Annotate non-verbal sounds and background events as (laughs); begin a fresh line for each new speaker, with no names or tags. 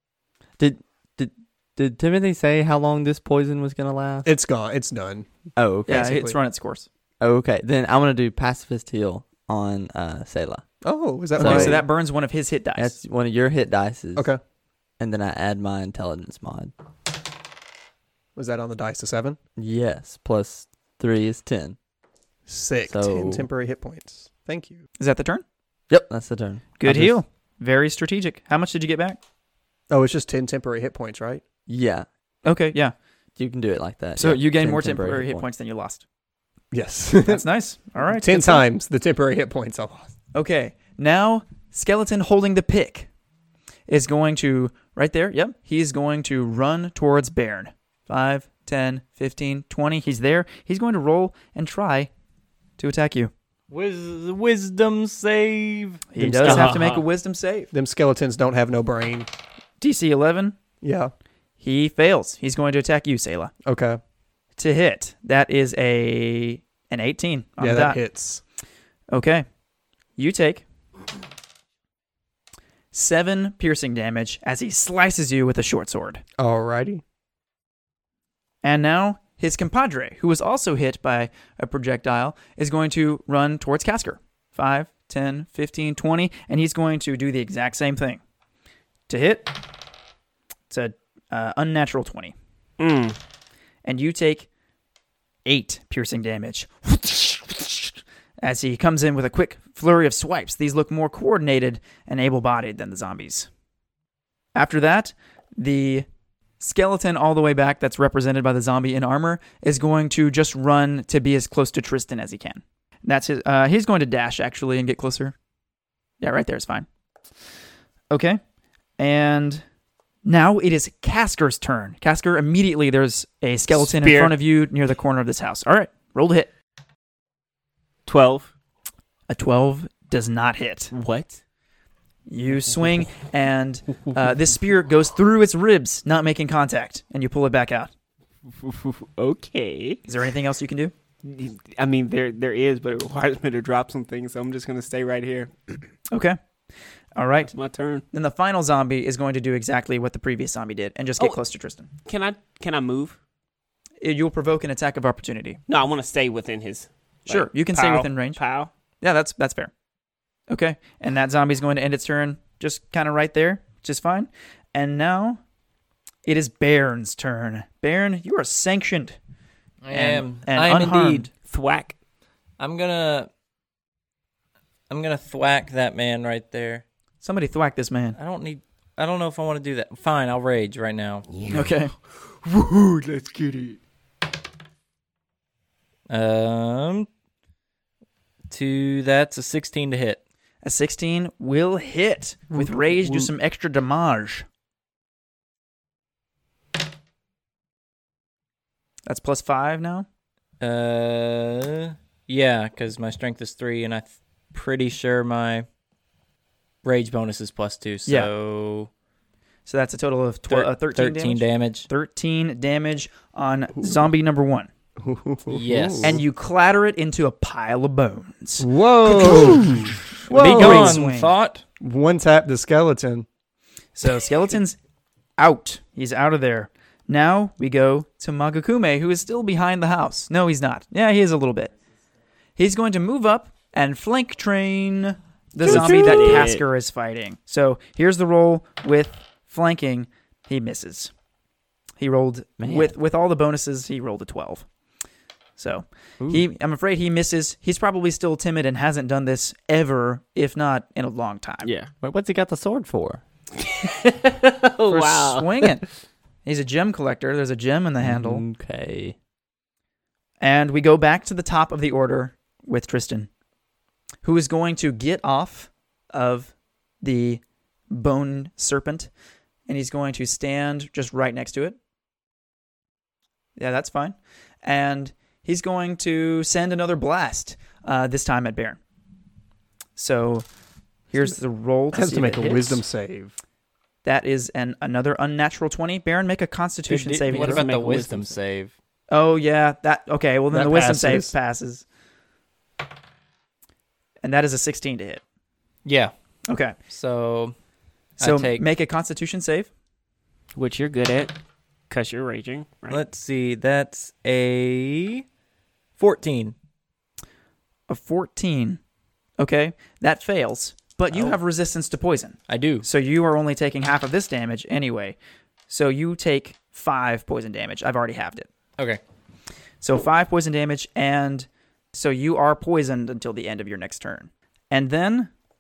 did did did Timothy say how long this poison was gonna last?
It's gone. It's done.
oh, okay.
Yeah,
Basically.
it's run its course.
Okay. Then I'm gonna do pacifist heal on uh Selah.
Oh, is that
Okay,
right?
so that burns one of his hit dice.
That's one of your hit dices.
okay.
And then I add my intelligence mod.
Was that on the dice to seven?
Yes, plus three is ten.
Sick.
So-
Ten temporary hit points. Thank you.
Is that the turn?
Yep, that's the turn.
Good
I just-
heal. Very strategic. How much did you get back?
Oh, it's just ten temporary hit points, right?
Yeah,
Okay, yeah.
you can do it like that.
So
Yep,
you gain
10
more temporary, hit points than you (laughs) lost.
(laughs) Yes.
That's nice. All right.
ten
good stuff.
times the temporary hit points I lost.
Okay. Now, skeleton holding the pick is going to, right there, yep, he's going to run towards Bairn. 5, 10, 15, 20. He's there. He's going to roll and try to attack you.
Wiz- wisdom save.
He
Them
does
skeletons-
have to make a wisdom save.
Them skeletons don't have no brain.
DC 11.
Yeah.
He fails. He's going to attack you, Selah.
Okay.
To hit, that is a an 18 on
yeah,
the
that
dot.
hits.
Okay. You take seven piercing damage as he slices you with a short sword.
Alrighty.
And now his compadre, who was also hit by a projectile, is going to run towards Kasker. 5, 10, 15, 20, and he's going to do the exact same thing. To hit, it's a uh, unnatural 20.
Mm.
And you take 8 piercing damage. As he comes in with a quick flurry of swipes, these look more coordinated and able bodied than the zombies. After that, the skeleton all the way back that's represented by the zombie in armor is going to just run to be as close to Tristan as he can. That's his. Uh, he's going to dash actually and get closer. Yeah, right there is fine. Okay, and now it is Casker's turn. Casker immediately there's a skeleton in
Spear.
front of you near the corner of this house. All right, roll to hit.
Twelve.
A twelve does not hit.
What?
(laughs)
You swing and uh, this spear goes through its ribs, not making contact, and you pull it back out.
okay.
Is there anything else you can do?
I mean, there there is, but it requires me to drop some things, so I'm just gonna stay right here.
Okay. All right.
It's my turn.
Then the final zombie is going to do exactly what the previous zombie did and just get
Oh.
close to Tristan.
Can I can I move?
It- You'll provoke an attack of opportunity.
No, I want to stay within his. like,
Sure, you can stay
pow,
within range.
Pow.
Yeah, that's that's fair. Okay, and that zombie's going to end its turn just kind of right there, just fine. And now it is Baron's turn. Baron, you are sanctioned
I am.
and, and
I am
unharmed.
indeed.
Thwack.
I'm gonna. I'm gonna thwack that man right there.
Somebody thwack this man.
I don't need. I don't know if I want to do that. Fine, I'll rage right now.
Okay,
Woohoo! Let's get it.
Um, two. That's a sixteen to hit.
a sixteen will hit with rage. Do some extra damage. That's plus five now.
Uh, Yeah, because my strength is three, and I'm pretty sure my rage bonus is plus two. So
So that's a total of tw-
thir-
uh, 13, damage.
damage.
13 damage on zombie number one.
Yes.
And you clatter it into a pile of bones.
Whoa!
Be gone,
Swing.
thought.
One tap the skeleton.
So skeleton's out. He's out of there. Now we go to Magakume, who is still behind the house. No, he's not. Yeah, he is a little bit. He's going to move up and flank train the zombie that Tasker is fighting. So here's the roll with flanking. He misses. He rolled
Man.
with with all the bonuses. He rolled a twelve. So he, I'm afraid he misses. He's probably still timid and hasn't done this ever, if not in a long time.
(laughs) Yeah.
Wait, what's he got the sword for?
Oh,
Oh,
for
(laughs)
swinging. He's a gem collector. There's a gem in the
Mm-hmm.
handle.
Okay.
And we go back to the top of the order with Tristan, who is going to get off of the bone serpent and he's going to stand just right next to it. Yeah, that's fine. And he's going to send another blast, uh, this time at Baron. So here's the roll to
Has
see
to
if
make a
it hits.
wisdom save.
That is an another unnatural twenty. Baron, make a Constitution
Dude,
saving
what
throw.
about
Make
the
a wisdom
wisdom save?
Oh yeah, that okay. Well, then
That
the wisdom
passes.
save passes, and that is a sixteen to hit.
Yeah.
Okay,
So
so
I take.
make a Constitution save.
Which you're good at because you're raging. Right.
Let's see. That's a fourteen.
A fourteen. Okay, that fails, but you
Oh.
have resistance to poison,
I do.
so you are only taking half of this damage anyway. So you take five poison damage. I've already halved it.
Okay.
So five poison damage, and so you are poisoned until the end of your next turn. And then